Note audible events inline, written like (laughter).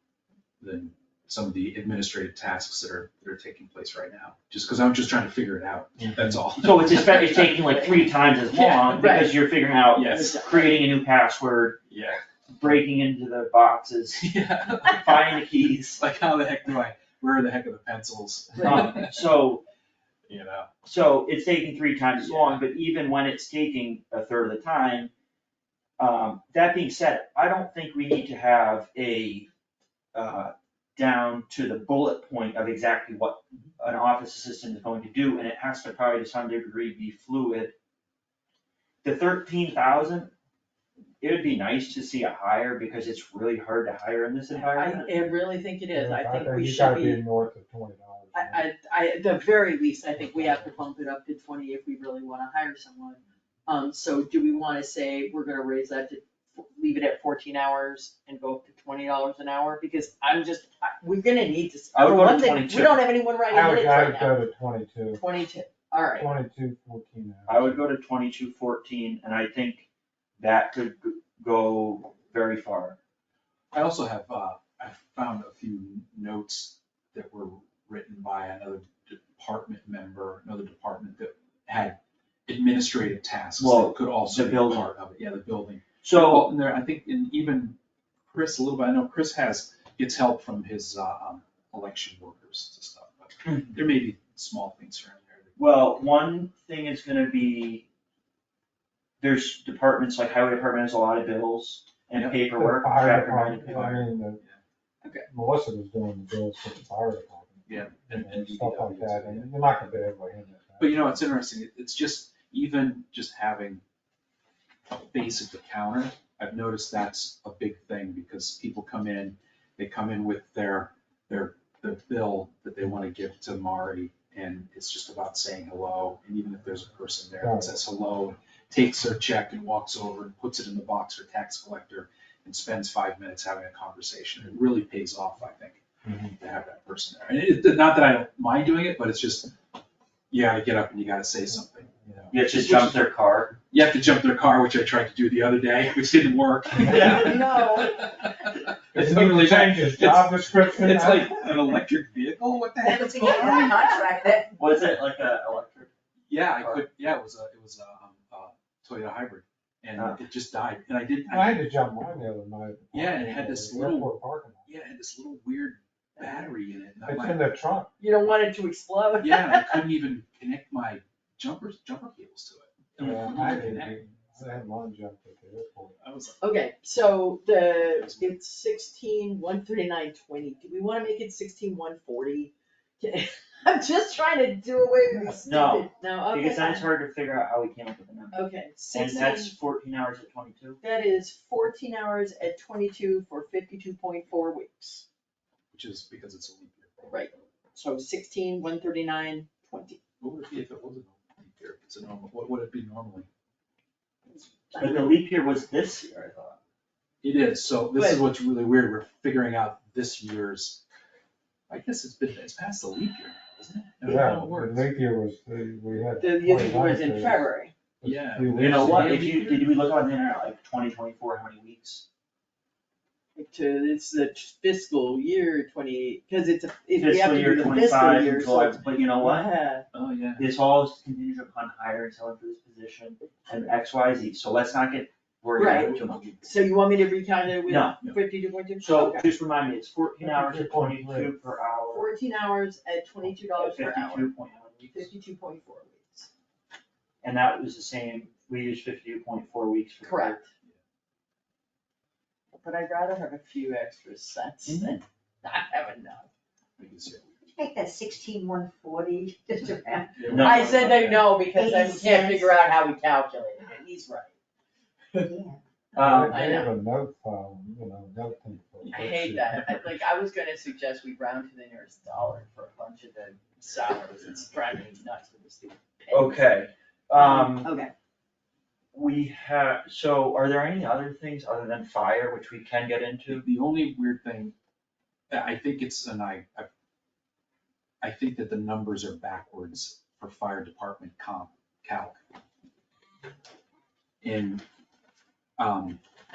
than some of the administrative tasks that are, that are taking place right now, just because I'm just trying to figure it out, that's all. So it's (laughs) just, it's taking like three times as long Yeah, right. because you're figuring out, Yes. creating a new password, Yeah, breaking into the boxes, (laughs) yeah, (laughs) finding the keys. it's like, how the heck do I, where are the heck are the pencils? (laughs) Um, So, You know, so it's taking three times as long, but even when it's taking a third of the time, um, that being said, I don't think we need to have a, uh, down to the bullet point of exactly what an office assistant is going to do, and it has to probably to some degree be fluid. The thirteen thousand, it would be nice to see a hire, because it's really hard to hire in this I, environment. I really think it is, I think we you should gotta be, north of twenty dollars. I, I, I, at the very least, I think we have to bump it up to twenty if we really wanna hire someone. Um, so do we wanna say we're gonna raise that to, leave it at fourteen hours and go up to twenty dollars an hour? Because I'm just, I, we're gonna need to, I would for go to one thing, we 22. don't have anyone writing I would, minutes I right would now, go to twenty-two, twenty-two, alright. twenty-two, fourteen hours. I would go to twenty-two fourteen, and I think that could g- go very far. I also have, uh, I found a few notes that were written by another department member, another department that had administrative tasks Well, that could also the be part of it. building. Yeah, the building. So, Well, and there, I think, and even Chris a little bit, I know Chris has, gets help from his, uh, um, election workers and stuff, Hmm. but there may be small things around there. well, one thing is gonna be, there's departments, like highway department has a lot of bills Yeah. and The paperwork, fire chapter ninety department, I paperwork. mean, the- Okay. Melissa was doing the bills for the fire department. Yeah, And and- and stuff like DPW, that, and you're not gonna be able to handle that. But you know, it's interesting, It- it's just, even just having a face at the counter, I've noticed that's a big thing, because people come in, they come in with their, their, their bill that they wanna give to Mari, and it's just about saying hello, and even if there's a person there that says hello, takes their check and walks over and puts it in the box for tax collector, and spends five minutes having a conversation, it really pays off, I think Mm-hmm, to have that person there. And it, it- not that I don't mind doing it, but it's just, you gotta get up and you gotta say something, you know. You have to jump their car. You have to jump their car, which I tried to do the other day, (laughs) which didn't (laughs) work. Yeah. No. (laughs) It's Didn't literally- change his job description. It's like an electric vehicle, what the heck (laughs) is going on? Was it like a electric? Yeah, I could, yeah, it was a, it was a, um, a Toyota hybrid, and Ah. it just died, and I didn't, I had to jump mine the other night. Yeah, and it had this Airport little- parking lot. yeah, it had this little weird battery in it, and I'm It's in like, the trunk, You don't want it to (laughs) explode. yeah, and I couldn't even connect my jumpers, jumper cables to it. And I and couldn't I even had, connect. to- I had mine jumped at the airport. I was like, Okay, so the, it's sixteen, one thirty-nine, twenty, do we wanna make it sixteen, one forty? (laughs) I'm just trying to do away with these No, stupid, no, okay. Because then it's hard to figure out how we came up with the number. Okay, And sixteen, that's fourteen hours at twenty-two. that is fourteen hours at twenty-two for fifty-two point four weeks, which is because it's a leap year. Right. so sixteen, one thirty-nine, twenty. What would it be if it wasn't a leap year, if it's a normal, what would it be normally? But the leap year was this year, I thought. It is, so this is But- what's really weird, we're figuring out this year's, I guess it's been, it's past the leap year, isn't it? I don't know how Yeah, it the works. leap year was, the- we had. The, the other 29 was in days. February, Yeah. We You know wasted- what, if you, did we look on the internet, like twenty twenty-four, how many weeks? to, it's the fiscal year twenty, cause it's a, if we have Fiscal to do year the fiscal year, so. twenty-five until, it's- but you know what? Yeah. Oh, yeah. This all is contingent upon hiring someone for this position and X, Y, Z, so let's not get worried about it too much. So you want me to recount it with No. fifty-two point two? So just remind me, it's fourteen hours or Fifty-two point twenty-two per hour, Fourteen hours at twenty-two dollars per hour, fifty-two point one weeks, fifty-two point four weeks. and that was the same, we used fifty-two point four weeks for. Correct. But I'd rather have a few extra sets Mm-hmm. than not have enough. I can see it. Make that sixteen one forty, (laughs) just around. Yeah, No. well, I said they no because I Eighty can't cents. figure out how we calculated it, he's right. Um, I have a note file, you know, note thing. for I hate that, I like, I was gonna suggest we round to the nearest dollar for a bunch of the salaries, it's driving me nuts with this stupid. pennies. okay, um, Okay, we have, so are there any other things other than fire, which we can get into? The the only weird thing, I I think it's, and I, I, I think that the numbers are backwards for fire department comp calc. In, um,